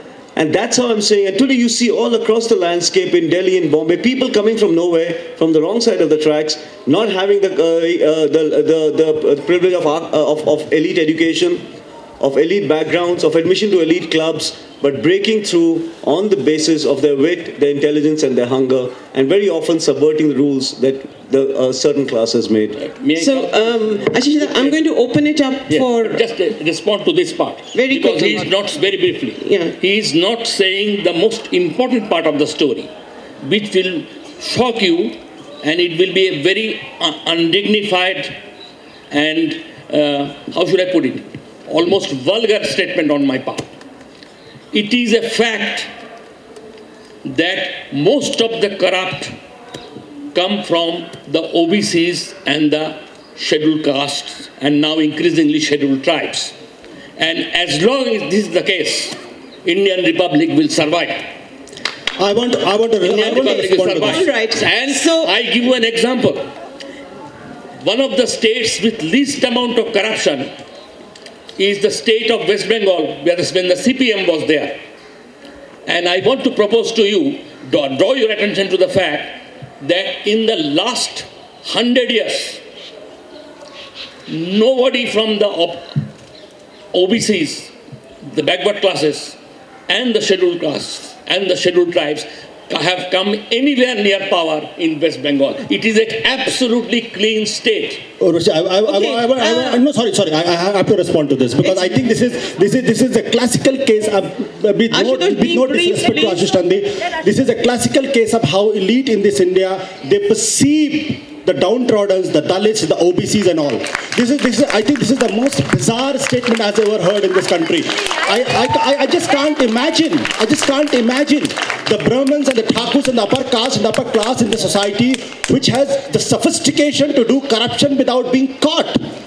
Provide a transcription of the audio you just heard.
And that's how I'm saying. And today you see all across the landscape in Delhi and Bombay, people coming from nowhere, from the wrong side of the tracks, not having the, uh, uh, the, the, the privilege of, uh, of, of elite education, of elite backgrounds, of admission to elite clubs, but breaking through on the basis of their wit, their intelligence, and their hunger, and very often subverting the rules that the uh, certain class has made. May So, um, Ashish, I'm going to open it up Yes, for. just uh, respond to this part. Very because quickly. he is not very briefly. Yeah. He is not saying the most important part of the story, which will shock you, and it will be a very un- undignified and uh, how should I put it, almost vulgar statement on my part. It is a fact that most of the corrupt come from the OBCs and the scheduled castes and now increasingly scheduled tribes. And as long as this is the case, Indian Republic will survive. I want, I want to, I Indian want to Republic will respond to survive. this. All right. And So- I give you an example. One of the states with least amount of corruption is the state of West Bengal, where when the CPM was there. And I want to propose to you, draw, your attention to the fact that in the last hundred years, nobody from the OBCs, the backward classes, and the scheduled castes and the scheduled tribes have come anywhere near power in West Bengal. It is an absolutely clean state. Oh, Roshi, I, I, Okay, I, I, I, I, uh, no, sorry, sorry. I, I have to respond to this because I think this is this is this is a classical case of uh, with no, with no disrespect to please. Ashish Nandy. This is a classical case of how elite in this India they perceive the downtrodden, the Dalits, the OBCs, and all. This is this is I think this is the most bizarre statement I've ever heard in this country. I, I, I, just can't imagine. I just can't imagine the Brahmins and the Thakurs and the upper caste and the upper class in the society which has the sophistication to do corruption without being caught.